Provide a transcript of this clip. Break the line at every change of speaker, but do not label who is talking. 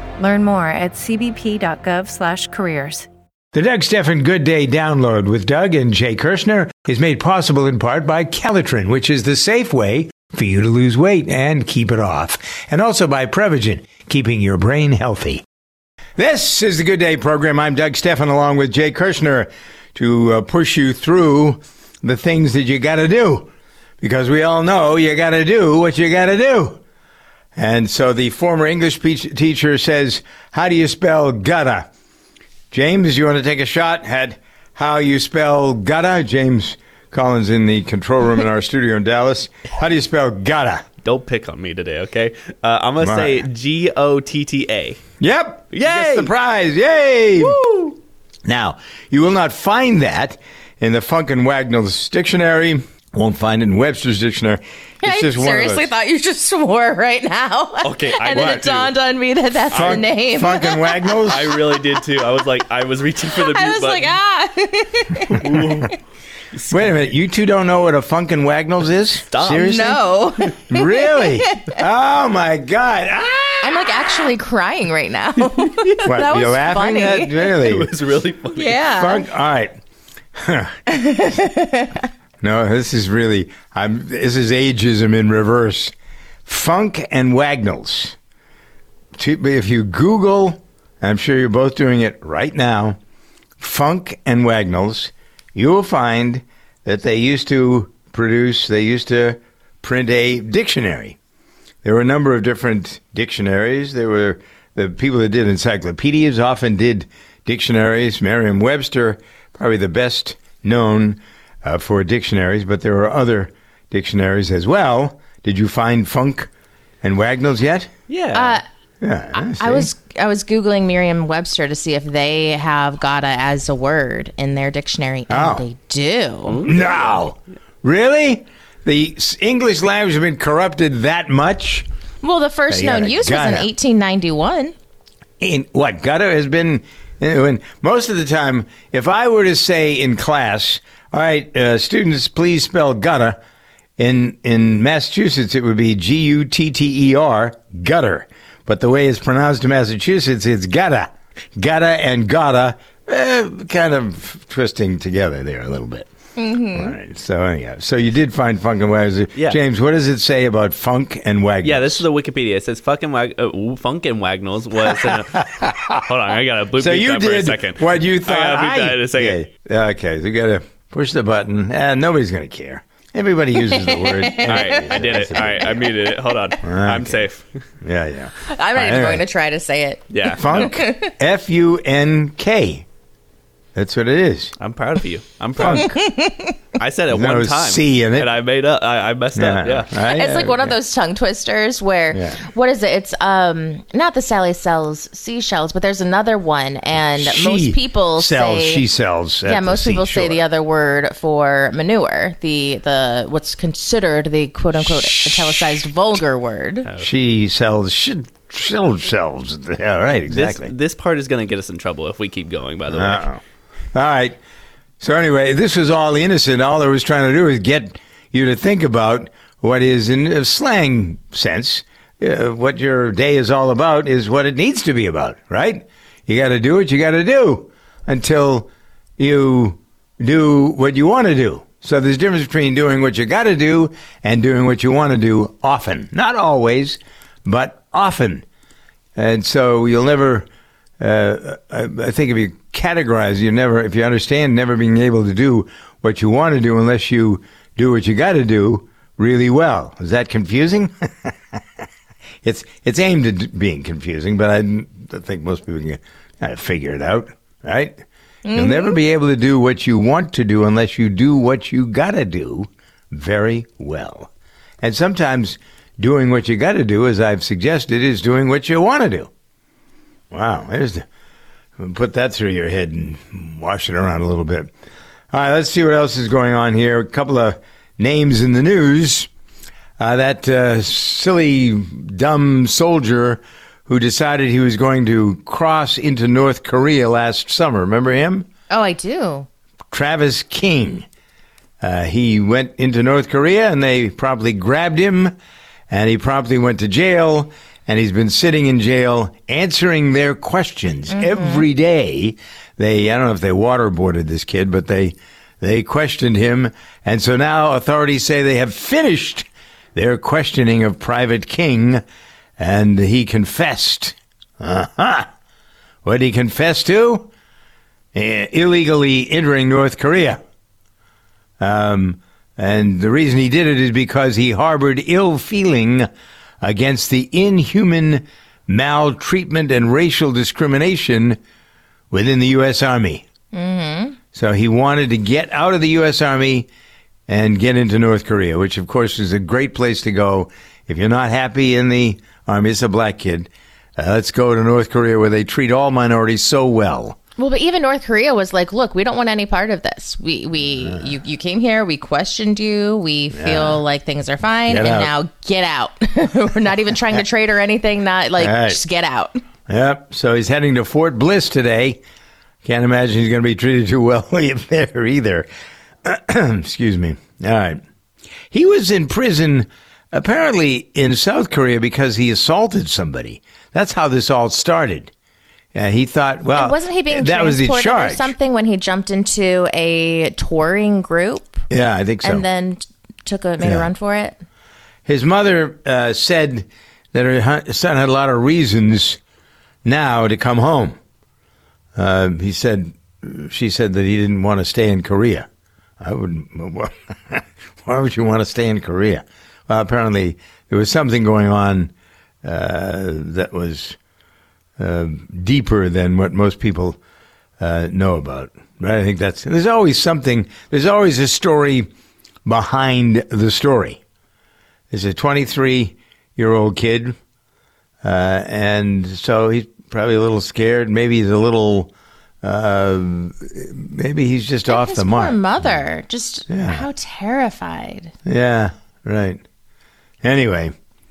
Learn more at cbp.gov/careers.
The Doug Stephan Good Day download with Doug and Jay Kirschner is made possible in part by Calitrin, which is the safe way for you to lose weight and keep it off, and also by Prevagen, keeping your brain healthy. This is the Good Day program. I'm Doug Stephan along with Jay Kirschner to uh, push you through the things that you got to do because we all know you got to do what you got to do. And so the former English teacher says, How do you spell gutta? James, you want to take a shot at how you spell gutta? James Collins in the control room in our studio in Dallas. How do you spell gutta?
Don't pick on me today, okay? Uh, I'm gonna
All
say. G O T T A.
Yep.
Yay!
the prize. Yay!
Woo!
Now, you will not find that in the Funk and Wagnalls dictionary. Won't find it in Webster's dictionary. It's
I
just one
seriously thought you just swore right now.
Okay, I
and then it
to.
dawned on me that that's the name.
Funk and Wagnalls.
I really did too. I was like, I was reaching for the mute
I was
button.
like, ah,
Wait a minute. You two don't know what a Funkin' and Wagnalls is?
Stop.
Seriously?
no.
Really? oh my God! Ah!
I'm like actually crying right now.
What?
That
you're
was
laughing?
funny.
That, really?
It was really funny.
yeah.
Funk. All right. No, this is really. I'm. This is ageism in reverse. Funk and Wagnalls. If you Google, I'm sure you're both doing it right now. Funk and Wagnalls, you will find that they used to produce. They used to print a dictionary. There were a number of different dictionaries. There were the people that did encyclopedias often did dictionaries. Merriam-Webster, probably the best known uh, for dictionaries, but there are other dictionaries as well. Did you find Funk and Wagnalls yet?
Yeah.
Uh,
Yeah,
I
see?
was I was googling Merriam-Webster to see if they have "gotta" as a word in their dictionary, and
Oh.
they do.
No, really. The English language has been corrupted that much.
Well, the first
Yeah,
known
gotta-
use was in 1891.
in what gutter has been you know, and most of the time if i were to say in class all right uh, students please spell gutter in in massachusetts it would be g-u-t-t-e-r gutter but the way it's pronounced in massachusetts it's gutter gutter and gotta eh, kind of twisting together there a little bit
Mm-hmm.
All right. So anyhow, so you did find funk and wagnalls.
Yeah.
James, what does it say about funk and wagnalls?
Yeah, this is the Wikipedia. It says fucking wag- uh, Funk and Wagnalls was. In a, hold on, I gotta boop
So
beep
you
that for a
did
second.
what you thought.
I gotta beep
I-
that in a second.
Yeah. Okay, you gotta push the button. and nobody's gonna care. Everybody uses the word.
All right, I did it. All right, I muted it. Hold on, I'm safe.
Yeah, yeah.
I'm not even
All right.
going to try to say it.
Yeah,
Funk, F U N K. That's what it is.
I'm proud of you. I'm proud. I said it
There's no
one time.
C in it.
and I made up. I, I messed up. Yeah.
I-
It's like one of those tongue twisters where
Yeah.
what is it? It's um not the Sally sells seashells, but there's another one, and
She
most people
sells.
say
she sells. at
yeah,
the
most people say
seashore.
the other word for manure, the the what's considered the quote unquote italicized vulgar word.
She sells. She, she sells. Yeah, right.
This,
Exactly.
this part is gonna get us in trouble if we keep going. By the way,
Uh-oh. All right. So anyway, this was all innocent. All I was trying to do is get you to think about what is, in a slang sense, uh, what your day is all about is what it needs to be about, right? You got to do what you got to do until you do what you want to do. So there's a difference between doing what you got to do and doing what you want to do often. Not always, but often. And so you'll never, uh, I, I think if you categorize, you never, if you understand never being able to do what you want to do unless you do what you got to do really well. Is that confusing? it's it's aimed at being confusing, but I think most people can kind of figure it out, right? You'll never be able to do what you want to do unless you do what you got to do very well. And sometimes doing what you got to do, as I've suggested, is doing what you want to do. Wow, there's the, put that through your head and wash it around a little bit. All right, let's see what else is going on here. A couple of names in the news. Uh, that uh, silly, dumb soldier who decided he was going to cross into North Korea last summer. Remember him?
Oh, I do.
Travis King. Uh, he went into North Korea and they promptly grabbed him and he promptly went to jail and he's been sitting in jail answering their questions every day. They, I don't know if they waterboarded this kid, but they, they questioned him. And so now authorities say they have finished their questioning of Private King and he confessed. Uh-huh. What did he confess to? Illegally entering North Korea. Um, and the reason he did it is because he harbored ill feeling against the inhuman maltreatment and racial discrimination within the U.S. Army. Mm-hmm. So he wanted to get out of the U.S. Army and get into North Korea, which of course is a great place to go if you're not happy in the Army. It's a black kid. Uh, let's go to North Korea where they treat all minorities so well.
Well, but even North Korea was like, "Look, we don't want any part of this. We we you you came here, we questioned you, we feel like things are fine,
Get
and
out.
now get out. We're not even trying to trade or anything. Not like
Right.
just get out."
Yep. So he's heading to Fort Bliss today. Can't imagine he's going to be treated too well there either. Excuse me. All right. He was in prison apparently in South Korea because he assaulted somebody. That's how this all started. Uh, he thought, well,
And wasn't he being
that was the
transported
charge?
or something when he jumped into a touring group
Yeah, I think so.
and then took a made
Yeah.
a run for it?
His mother uh, said that her son had a lot of reasons now to come home. Uh, he said, she said that he didn't want to stay in Korea. I would. Why would you want to stay in Korea? Well, apparently there was something going on uh, that was deeper than what most people uh, know about. Right? I think that's. There's always something. There's always a story behind the story. There's a 23 year old kid, uh, and so he's probably a little scared. Maybe he's a little. Uh, maybe he's just off
His
the
poor
mark.
mother, just
Yeah.
how terrified.
Yeah, right. Anyway,